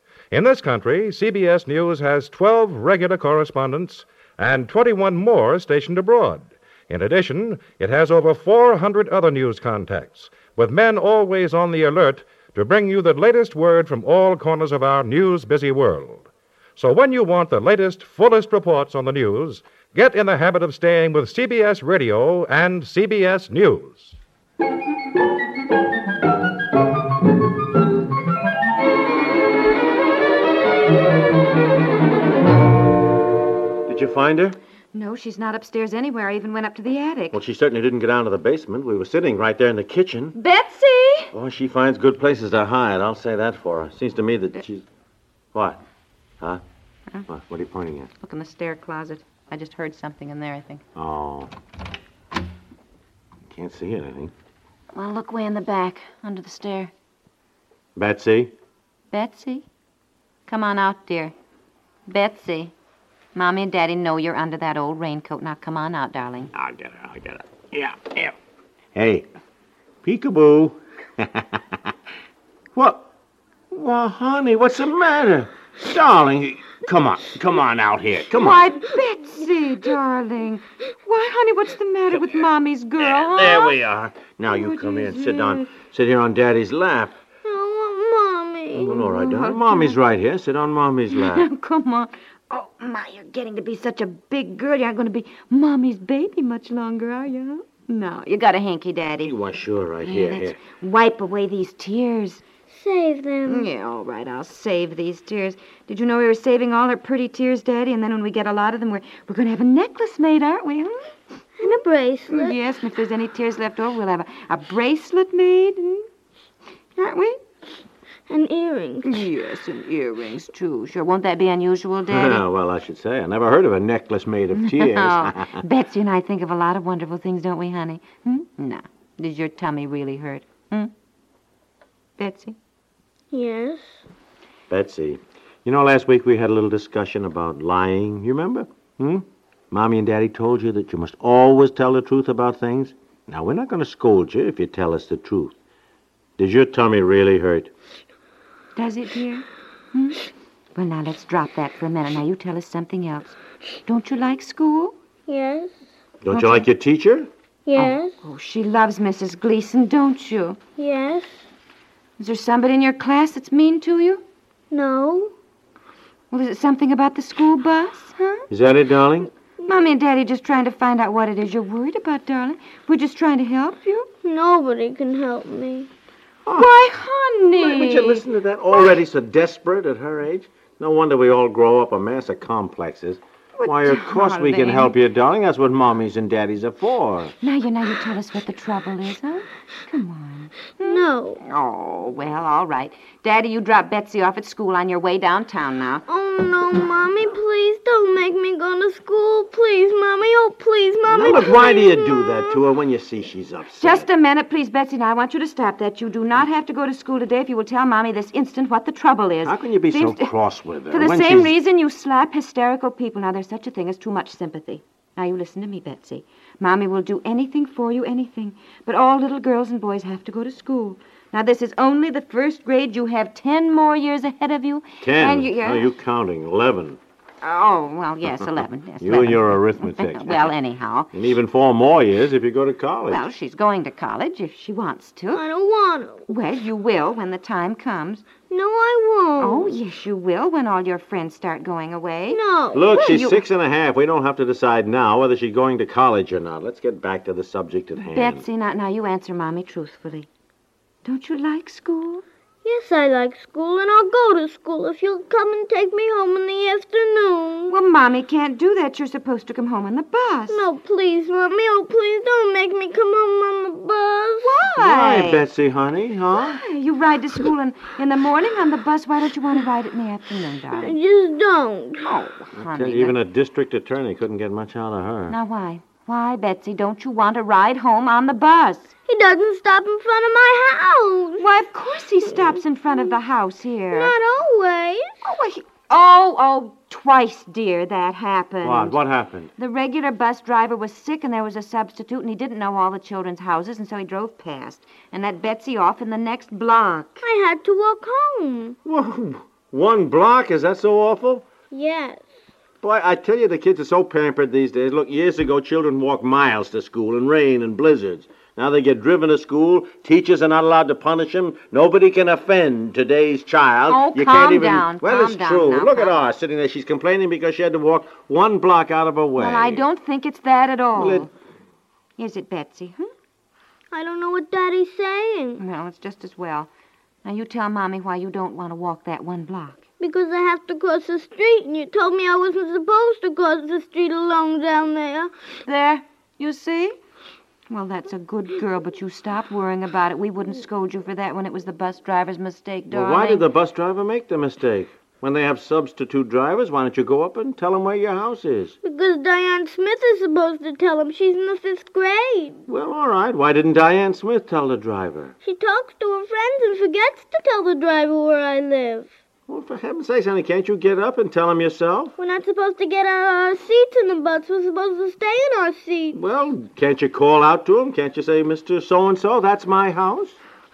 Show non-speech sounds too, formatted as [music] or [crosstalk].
In this country, CBS News has 12 regular correspondents and 21 more stationed abroad. In addition, it has over 400 other news contacts, with men always on the alert to bring you the latest word from all corners of our news busy world. So when you want the latest, fullest reports on the news, get in the habit of staying with CBS Radio and CBS News. Did you find her? No, she's not upstairs anywhere. I even went up to the attic. Well, she certainly didn't get down to the basement. We were sitting right there in the kitchen. Betsy! Boy, she finds good places to hide. I'll say that for her. Seems to me that she's. What? Huh? What, what are you pointing at? Look in the stair closet. I just heard something in there, I think. Oh. Can't see anything. Well, look way in the back, under the stair. Betsy? Betsy? Come on out, dear. Betsy. Mommy and Daddy know you're under that old raincoat. Now come on out, darling. I'll get her. I'll get her. Yeah, yeah. Hey, peekaboo. [laughs] what? Well, honey, what's the matter? Darling, come on. Come on out here. Come on. Why, Betsy, darling. Why, honey, what's the matter with Mommy's girl? There, huh? there we are. Now you What come is in. Sit down. it? Sit here on Daddy's lap. I want mommy. Well, all right, Mm, darling. Mommy's right here. Sit [laughs] on Mommy's lap. Now, come on. Oh, my, you're getting to be such a big girl. You aren't going to be Mommy's baby much longer, are you? huh? No, you got a hanky, Daddy. Why, sure, right Yeah, here. that's- here. Wipe away these tears. Save them. Yeah, all right, I'll save these tears. Did you know we were saving all our pretty tears, Daddy? And then when we get a lot of them, we're, we're going to have a necklace made, aren't we, huh? And a bracelet. Yes, and if there's any tears left over, we'll have a, a bracelet made, hmm? aren't we? And earrings. Yes, and earrings, too. Sure, won't that be unusual, Daddy? Ah, [laughs] well, I should say. I never heard of a necklace [laughs] made of tears. Oh, Betsy and I think of a lot of wonderful things, don't we, honey? Hmm? No. Does your tummy really hurt? Hmm? Betsy? Yes. Betsy, you know, last week we had a little discussion about lying. You remember? Hmm? Mommy and Daddy told you that you must always tell the truth about things. Now, we're not going to scold you if you tell us the truth. Does your tummy really hurt? Does it, dear? Hmm? Well, now let's drop that for a minute. Now you tell us something else. Don't you like school? Yes. Don't you like your teacher? Yes. Oh, she loves Mrs. Gleason, don't you? Yes. Is there somebody in your class that's mean to you? No. Was it something about the school bus, huh? Is that it, darling? Mommy and Daddy just trying to find out what it is you're worried about, darling. We're just trying to help you. Nobody can help me. Oh. Why, honey? Would you listen to that? Already so desperate at her age? No wonder we all grow up a mass of complexes. Why, of course we can darling. help you, darling. That's what mommies and daddies are for. Now you now you tell us what the trouble is, huh? Come on. No. Oh, well, all right. Daddy, you drop Betsy off at school on your way downtown now. Oh no, mommy, please don't make me go to school. Please, mommy. Oh, please, mommy. Now, look, why do you please, do that to her when you see she's upset? Just a minute, please, Betsy. Now I want you to stop that. You do not have to go to school today if you will tell Mommy this instant what the trouble is. How can you be so Seems to- cross with her? For the when same she's- reason you slap hysterical people. Now, there's such a thing as too much sympathy. Now, you listen to me, Betsy. Mommy will do anything for you, anything. But all little girls and boys have to go to school. Now, this is only the first grade. You have ten more years ahead of you. Ten. And you, yeah. How are you counting? Eleven. Oh, well, [laughs] yes, 11. Yes, You 11. and your arithmetic. [laughs] [laughs] well, anyhow. and even four more years if you go to college. Well, she's going to college if she wants to. I don't want to. Well, you will when the time comes. No, I Oh, won't. yes, you will when all your friends start going away. No. Look, well, she's you- six and a half. We don't have to decide now whether she's going to college or not. Let's get back to the subject at hand. Betsy, now, now you answer Mommy truthfully. Don't you like school? Yes, I like school, and I'll go to school if you'll come and take me home in the afternoon. Well, Mommy can't do that. You're supposed to come home on the bus. No, please, Mommy. Oh, please don't make me come home on the bus. Why? Why, Betsy, honey, huh? Why? You ride to school in, in the morning on the bus. Why don't you want to ride it in the afternoon, I darling? just don't. Oh, Tell honey. you, Even a district attorney couldn't get much out of her. Now, why? Why, Betsy, don't you want to ride home on the bus? He doesn't stop in front of my house. Why, of course he stops in front of the house here. Not always. Oh, well, he- oh, oh, twice, dear, that happened. What? What happened? The regular bus driver was sick and there was a substitute, and he didn't know all the children's houses, and so he drove past and let Betsy off in the next block. I had to walk home. Whoa, one block? Is that so awful? Yes. Boy, I tell you, the kids are so pampered these days. Look, years ago, children walked miles to school in rain and blizzards. Now they get driven to school. Teachers are not allowed to punish them. Nobody can offend today's child. Oh, you calm can't even. down, Well, calm it's down true. now, Look at calm- ours sitting there. She's complaining because she had to walk one block out of her way. Well, I don't think it's that at all. Well, it- Is it, Betsy? Hmm? I don't know what Daddy's saying Well, it's just as well. Now, you tell Mommy why you don't want to walk that one block. because I have to cross the street, and you told me I wasn't supposed to cross the street alone down there. There, you see? Well, that's a good girl, but you stop worrying about it. We wouldn't scold you for that when it was the bus driver's mistake, Well, darling. why did the bus driver make the mistake? When they have substitute drivers, why don't you go up and tell them where your house is? Because Diane Smith is supposed to tell him she's in the fifth grade. Well, all right. Why didn't Diane Smith tell the driver? She talks to her friends and forgets to tell the driver where I live. Well, for heaven's sake, honey, can't you get up and tell him yourself? We're not supposed to get out of our seats in the bus. We're supposed to stay in our seats. Well, can't you call out to him? Can't you say, Mr. So and so, that's my house?